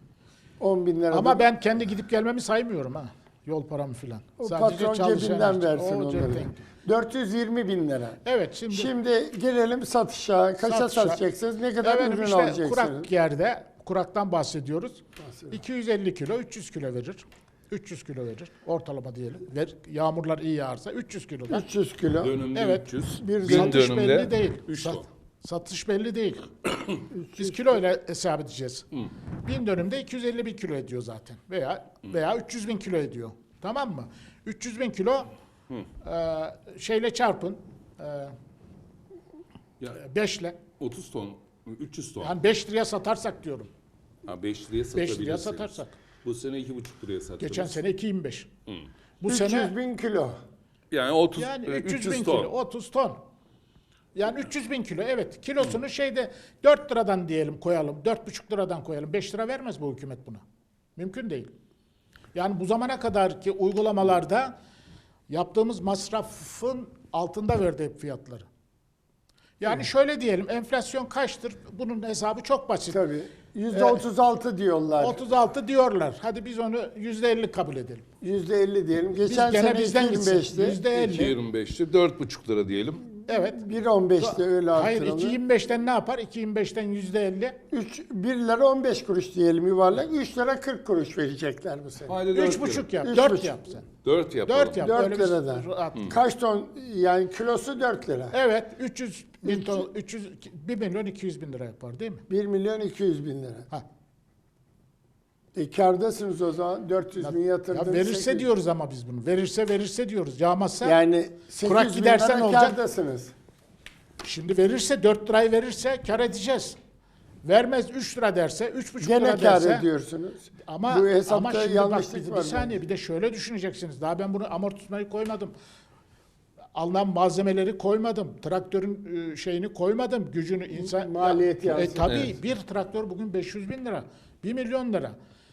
10 bin lira. Ama ben kendi gidip gelmemi saymıyorum ha. Yol paramı filan. o Sadece patron çalışan cebinden versin O onları. cepten. 420 bin lira. Evet şimdi, Şimdi gelelim satışa. Kaça Satışa. satacaksınız? Ne kadar efendim ürün işte alacaksınız? kurak yerde kuraktan bahsediyoruz. Bahsedelim. 250 kilo 300 kilo verir. 300 kilo verir. Ortalama diyelim. Ver, yağmurlar iyi yağarsa 300 kilo da. 300 kilo. Dönümde Evet. 300. Bir bin Satış dönümde belli değil. 3 Sat- ton. satış belli değil. Biz kilo ile hesap edeceğiz. Bin dönümde 250 bin kilo ediyor zaten. Veya veya 300 bin kilo ediyor. Tamam mı? 300 bin kilo e, şeyle çarpın. Ya 5 ile. 30 ton, 300 ton. Yani 5 liraya satarsak diyorum. Ha 5 liraya 5 satabilirsiniz. liraya satarsak. Bu sene 2,5 liraya sattınız. Geçen sene 2.25. Bu 300 sene bin kilo. Yani 30 yani e, 300 300 bin ton. kilo, 30 ton. Yani 300 bin kilo evet. Kilosunu şeyde 4 liradan diyelim koyalım. 4,5 liradan koyalım. 5 lira vermez bu hükümet buna. Mümkün değil. Yani bu zamana kadarki uygulamalarda yaptığımız masrafın altında verdi hep fiyatları. Yani şöyle diyelim enflasyon kaçtır? Bunun hesabı çok basit. Tabii. %36 diyorlar. 36 diyorlar. Hadi biz onu %50 kabul edelim. %50 diyelim. Biz Geçen gene sene bizden gitsin. 25'ti. %50. 2.25'ti 4,5 lira diyelim. Evet. 1.15'te öyle Hayır artıralım. 2.25'ten ne yapar? 2.25'ten %50. 3, 1 lira 15 kuruş diyelim yuvarlak. 3 lira 40 kuruş verecekler bu sene. Hadi 4 3,5 yap. Üç 4 buçuk. yap sen. 4 yapalım. 4 yap. 4 Öyle bir liradan. rahat. Kaç ton yani kilosu 4 lira. Evet 300 bin ton, 300, 1 milyon 200 bin lira yapar değil mi? 1 milyon 200 bin lira. Ha. E kârdasınız o zaman 400 bin Ya yatırdınız. verirse 800. diyoruz ama biz bunu. Verirse verirse diyoruz. Yağmazsa Yani 800 Kurak bin giderse lira ne olacak? kârdasınız. şimdi verirse 4 lirayı verirse kar edeceğiz. Vermez 3 lira derse 3,5 Gene lira kâr derse ediyorsunuz. Ama, Bu hesapta ama şimdi bak yanlışlık bir, var. bir saniye bir de şöyle düşüneceksiniz. Daha ben bunu amortismayı koymadım. Alınan malzemeleri koymadım. Traktörün e, şeyini koymadım. Gücünü insan... Maliyet E, yazdı. tabii Evet. bir traktör bugün 500 bin lira. 1 milyon lira.